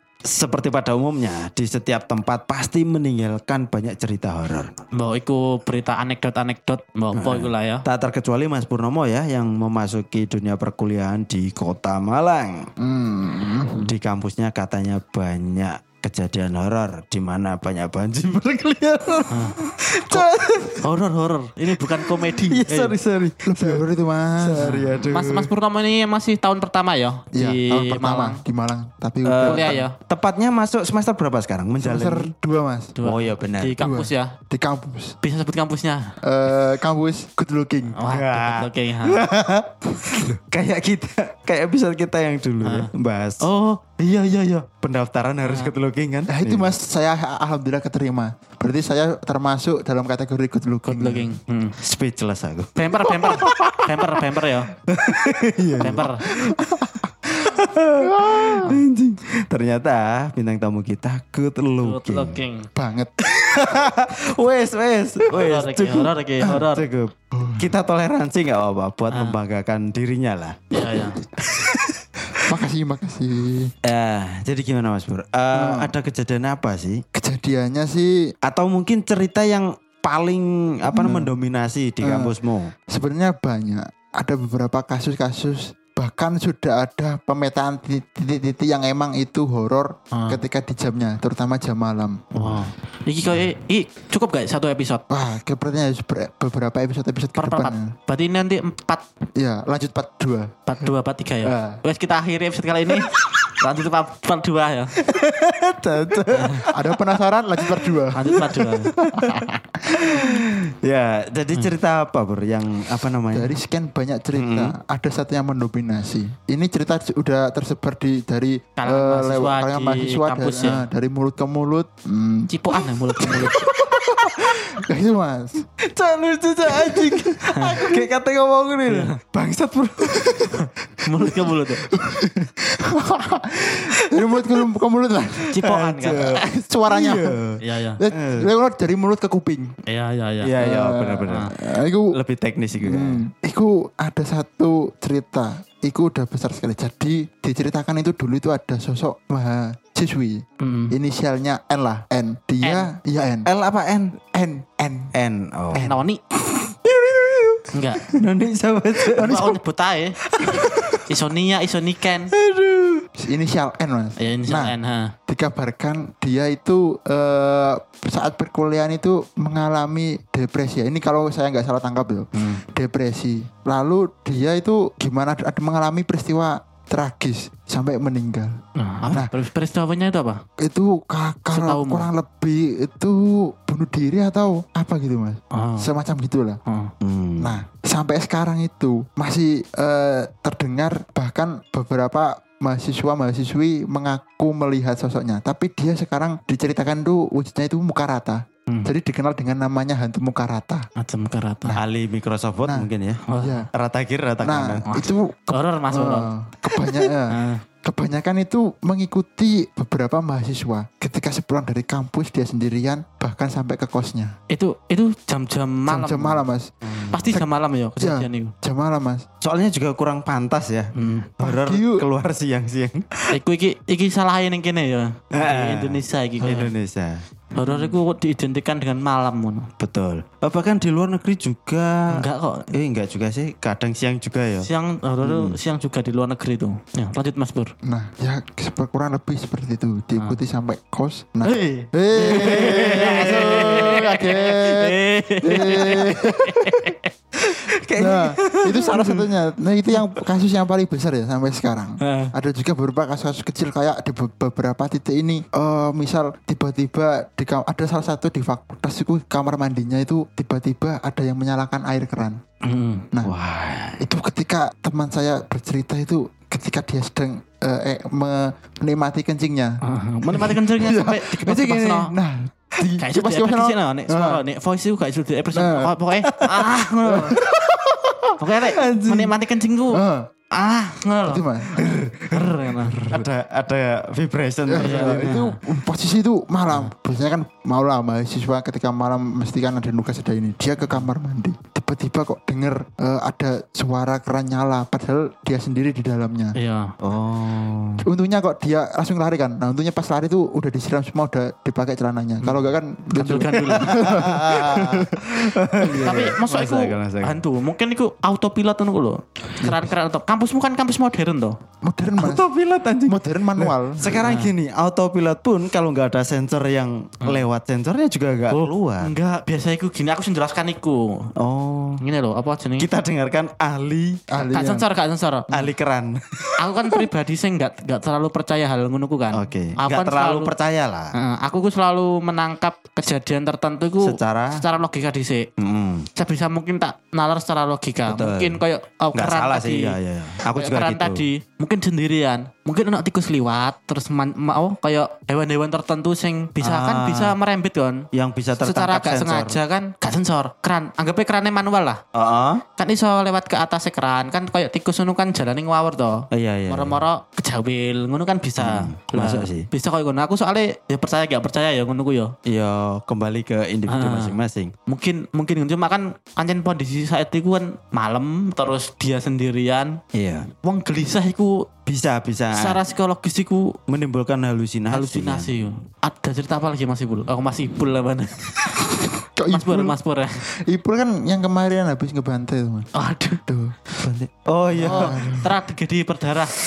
Seperti pada umumnya di setiap tempat pasti meninggalkan banyak cerita horor. Mbok iku berita anekdot-anekdot mbok apa iku lah ya. Tak terkecuali Mas Purnomo ya yang memasuki dunia perkuliahan di Kota Malang. Hmm. Di kampusnya katanya banyak kejadian horor di mana banyak banjir berkeliaran. Coy, Horor, horor. Ini bukan komedi. Eh. Iya, sorry sorry. Lebih horor itu mas. Sorry aduh. Mas Mas Purnomo ini masih tahun pertama ya Iya, di tahun pertama Malang. di Malang. Eh, Tapi udah iya, Kuliah ya. Tepatnya masuk semester berapa sekarang? semester Menjalani. 2 mas. Dua. Oh iya benar. Di kampus ya. Di kampus. Bisa sebut kampusnya. Eh, kampus good looking. Wah, Wah. oke. ha. kayak kita kayak episode kita yang dulu ya, bahas. Oh, iya iya iya. Pendaftaran harus ke looking kan? Nah, itu iya. mas saya alhamdulillah keterima. Berarti saya termasuk dalam kategori good looking. good looking. Hmm. Speechless aku. Bemper, bemper, bemper, bemper ya. Bemper. Anjing. Ternyata bintang tamu kita Ah. good Good looking. looking. banget. Wes wes wes. Horor iki, Cukup. horor iki, horor. Cukup. Kita toleransi nggak apa-apa buat membanggakan dirinya lah. Iya, iya. makasih makasih. Eh, jadi gimana Mas Bur? Eh, Ada kejadian apa sih? Kejadiannya sih Atau mungkin cerita yang paling apa mendominasi di kampusmu? sebenarnya banyak. Ada beberapa kasus-kasus bahkan sudah ada pemetaan titik-titik yang emang itu horor Ah. ketika di jamnya, terutama jam malam. Wah. Iki kok i cukup gak satu episode? Wah, kayaknya harus ber- beberapa episode-episode ke Per per- empat. depan. Berarti nanti empat, Ya, lanjut part 2. part dua, part tiga ya. Ah. Wes kita akhiri episode kali ini. Lanjut ke part, part dua ya. Ada penasaran lanjut part 2. Lanjut part dua. Ya, jadi cerita apa Bur yang apa namanya? Dari sekian banyak Hmm. cerita, ada satu yang mendominasi. Ini cerita sudah tersebar di dari Kalangan eh, mahasiswa lewat di kalangan mahasiswa kampus dari, ya. eh, dari mulut ke mulut. Hmm, Cipuan ya mulut ke mulut. kayak gitu, Mas. Cak lucu cak anjing. Aku kayak kata ngomong ini. Bangsat Bro. Mulut ke mulut ya. dari mulut ke, ke mulut lah. Eh, Cipokan kan. Suaranya. Iya, iya. Eh, Lewat dari mulut ke kuping. Iya, iya, iya. Iya, iya benar-benar. Eh, Itu Lebih teknis sih gue. Hmm, Iku ada satu cerita. Iku udah besar sekali. Jadi diceritakan itu dulu itu ada sosok mahasiswi. Mm. Inisialnya N lah. N. Dia iya N. L apa N? N. N. N. Oh. Eh, Noni. Enggak. Noni siapa Cak? Mau nyebut aja. Isonia, Isoniken. Inisial N mas. Ya ini nah, nah. ha. dikabarkan dia itu eh, saat perkuliahan itu mengalami depresi. Ini kalau saya nggak salah tangkap loh. Depresi. Lalu dia itu gimana? Ada mengalami peristiwa tragis sampai meninggal. Nah, apa? peristiwanya itu apa? itu ka- kalau Setahumu. kurang lebih itu bunuh diri atau apa gitu mas Oh. semacam gitulah Oh. Hmm. nah sampai sekarang itu masih eh, terdengar bahkan beberapa mahasiswa mahasiswi mengaku melihat sosoknya tapi dia sekarang diceritakan tuh wujudnya itu muka rata Hmm. jadi dikenal dengan namanya hantu muka rata Macam kerata. Ali Microsoft Word Nah. mungkin ya. Oh. ya Rata kiri rata kanan. nah itu Horor Oh. mas horor. kebanyakan Ah. Kebanyakan itu mengikuti beberapa mahasiswa ketika sepulang dari kampus dia sendirian bahkan sampai ke kosnya. itu itu jam-jam malam. Jam, jam malam mas, Pasti jam malam ya kejadian itu. jam malam mas. Soalnya juga kurang pantas ya. Hmm. Horor Pagi yuk. keluar siang-siang. Iku iki iki salahin yang kene ya. Ah. Di Indonesia iki. Indonesia. Horor iku kok diidentikan dengan malam ngono. Betul. Eh, Bahkan di luar negeri juga. Enggak kok. Eh enggak juga sih, kadang siang juga ya. Siang horor siang juga di luar negeri itu. Ya, lanjut Mas Bur. Nah ya seper- kurang lebih seperti itu diikuti sampai kos. Nah, Eh, Hei. Hei, langsung kaget. Eh. Hei. Nah, itu salah satunya. Nah, itu yang kasus yang paling besar ya sampai sekarang. Heeh. Ada juga beberapa kasus-kasus kecil kayak di be- beberapa titik ini. Eh, misal tiba-tiba di kam- ada salah satu di fakultas itu kamar mandinya itu tiba-tiba ada yang menyalakan air keran. Nah, itu ketika teman saya bercerita itu ketika dia sedang eh, eh, menikmati kencingnya. Ah. Menikmati kencingnya Iya. sampai Itu Iya. gini. dikepas-kepas no. Nah, di Kayak sudah kipas-kipas no. depresi no, nek suara nek voice itu kayak sudah depresi. Nah. Pokoknya ah ngono. Pokoknya nek menikmati kencingku. Eh, Ah ngono. itu mah. iya. ada ada vibration Iya, itu posisi itu malam biasanya kan malam mahasiswa ketika malam mesti kan ada nugas ada ini dia ke kamar mandi tiba-tiba kok denger eh, ada suara keran nyala padahal dia sendiri di dalamnya Iya. Oh. untungnya kok dia langsung lari kan nah untungnya pas lari tuh udah disiram semua udah dipakai Hmm. celananya kalau enggak kan lucu. Gandul-gandul. Tapi maksud Iya, Masuk aku akal, masuk akal. hantu, mungkin aku autopilot ngono lho. Keran-keran atau kampusmu kan kampus modern toh. modern mas Autopilot anjing. modern manual Nah, Sekarang gini, autopilot pun kalau nggak ada sensor yang lewat sensornya juga nggak keluar. Enggak, biasa iku gini aku sing jelaskan iku. Oh. Ngene lho, apa jenenge? Kita dengarkan ahli ahli Gak yang- sensor, gak sensor. ahli keran. Aku kan pribadi sih nggak nggak terlalu percaya hal ngono ku kan. Oke. Aku Nggak kan terlalu selalu- percaya lah. Heeh, aku ku selalu menangkap kejadian tertentu ku Secara- secara logika dhisik. Hmm. Sebisa mungkin tak nalar secara logika. Betul. Mungkin kayak oh, Nggak keran salah tadi. sih. Iya, iya, iya. Aku Kayak juga keran gitu. tadi mungkin sendirian, mungkin anak tikus liwat terus man, mau kayak hewan-hewan tertentu sing bisa kan Ah. bisa merembet kan. Yang bisa Secara tertangkap gak sensor. sengaja kan gak sensor. Keran, anggapnya kerannya manual lah. Heeh. Kan iso lewat ke atas keran kan kayak tikus ngono kan jalane ngawur toh. Iya, iya. moro-moro kejawil ngono kan bisa Hmm, masuk sih. bisa kok ngono aku soalnya ya percaya gak percaya ya ngono ku ya Iya, kembali ke individu Ah. masing-masing. mungkin mungkin ngono. cuma kan kancen kondisi saat itu kan malam terus dia sendirian Iya. wong gelisah iku Bisa bisa secara psikologis iku menimbulkan halusinasi. halusinasi yo. ada cerita apa lagi Mas Ibul aku Mas Ibul lah mana Kok Mas Pur Ipul, Mas Pur ya Ipul kan yang kemarin habis ngebantai teman aduh tuh Oh iya. oh, tragedi berdarah